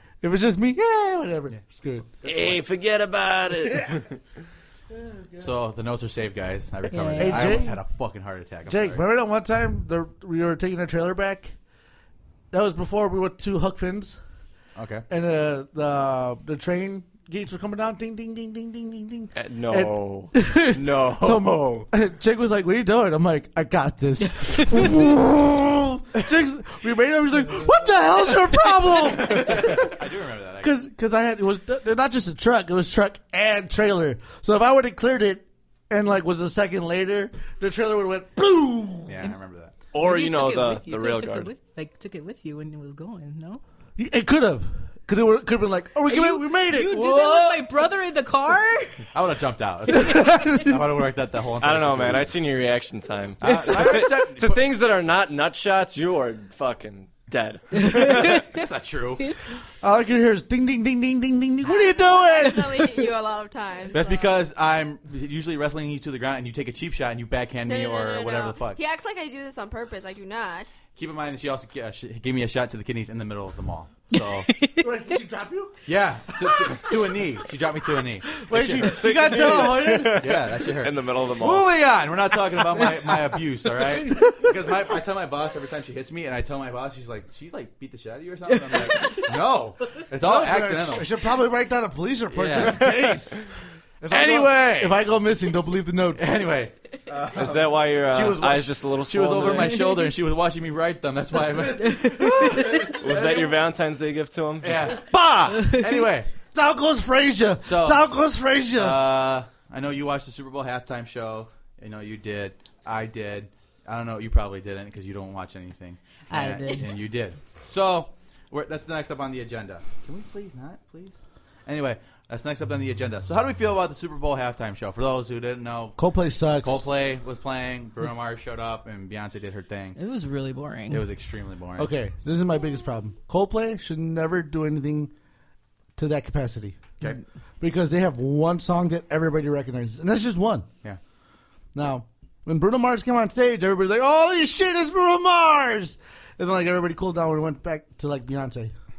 if it's just me yeah whatever screw it hey, forget about it. So the notes are saved, guys. I recovered. Hey, I Jake- almost had a fucking heart attack. I'm Jake, sorry. remember that one time the, we were taking a trailer back? That was before we went to Huck Finn's, Okay. and uh, the the train gates were coming down. Ding, ding, ding, ding, ding, ding, ding. Uh, no. no. Oh. So Jake was like, "What are you doing?" I'm like, "I got this." Jake's, we made him. He's like, "What the hell's your problem?" I do remember that. actually. Because I had it was not just a truck; it was truck and trailer. So if I would have cleared it, and like was a second later, the trailer would have went boom. Yeah, I remember that. or you took know it the with you. the You rail took it guard. with- Like took it with you when it was going. No. It could have, because it could have been like, "Oh, we, You- we made it." You did Whoa. that with my brother in the car. I would have jumped out. I would have worked out the whole. I entire don't know, man. I situation. seen your reaction time. I- to things that are not nut shots, you are fucking dead. That's not true. All I could hear is ding, ding, ding, ding, ding, ding. ding. What are you doing? definitely hit you a lot of times. That's so. because I'm usually wrestling you to the ground, and you take a cheap shot and you backhand No, me no, no, or no, no. whatever the fuck. He acts like I do this on purpose. I do not. Keep in mind that she also g- uh, she gave me a shot to the kidneys in the middle of the mall. So Wait, did she drop you? yeah, to, to- to a knee. She dropped me to a knee. Where did you? You got down. Yeah, that shit hurt. in the middle of the mall. Moving on. We're not talking about my, my abuse, all right? Because my, I tell my boss every time she hits me, and I tell my boss, she's like, she like beat the shit out of you or something. I'm like, no, it's all accidental. I should probably write down a police report Yeah. just in case. If I go- Anyway. if I go missing, don't believe the notes. Anyway, Is that why your uh, She was watch- eyes just a little? she was swollen over my today? shoulder and she was watching me write them. That's why. I'm, Was that your Valentine's Day gift to him? Just- yeah. Bah! Anyway, Down goes Frazier. So- Down goes Frazier. uh, I know you watched the Super Bowl halftime show. I know you did. I did. I don't know. You probably didn't because you don't watch anything. I and, did. And you did. So we're, that's the next up on the agenda. Can we please not, please? Anyway, that's next up on the agenda. So how do we feel about the Super Bowl halftime show? For those who didn't know, Coldplay sucks. Coldplay was playing, Bruno Mars showed up, and Beyonce did her thing. It was really boring. It was extremely boring. Okay, this is my biggest problem. Coldplay should never do anything to that capacity Okay. because they have one song that everybody recognizes, and that's just one. Yeah. Now, when Bruno Mars came on stage, everybody's like, "Holy shit, it's Bruno Mars!" And then like everybody cooled down and went back to like Beyonce.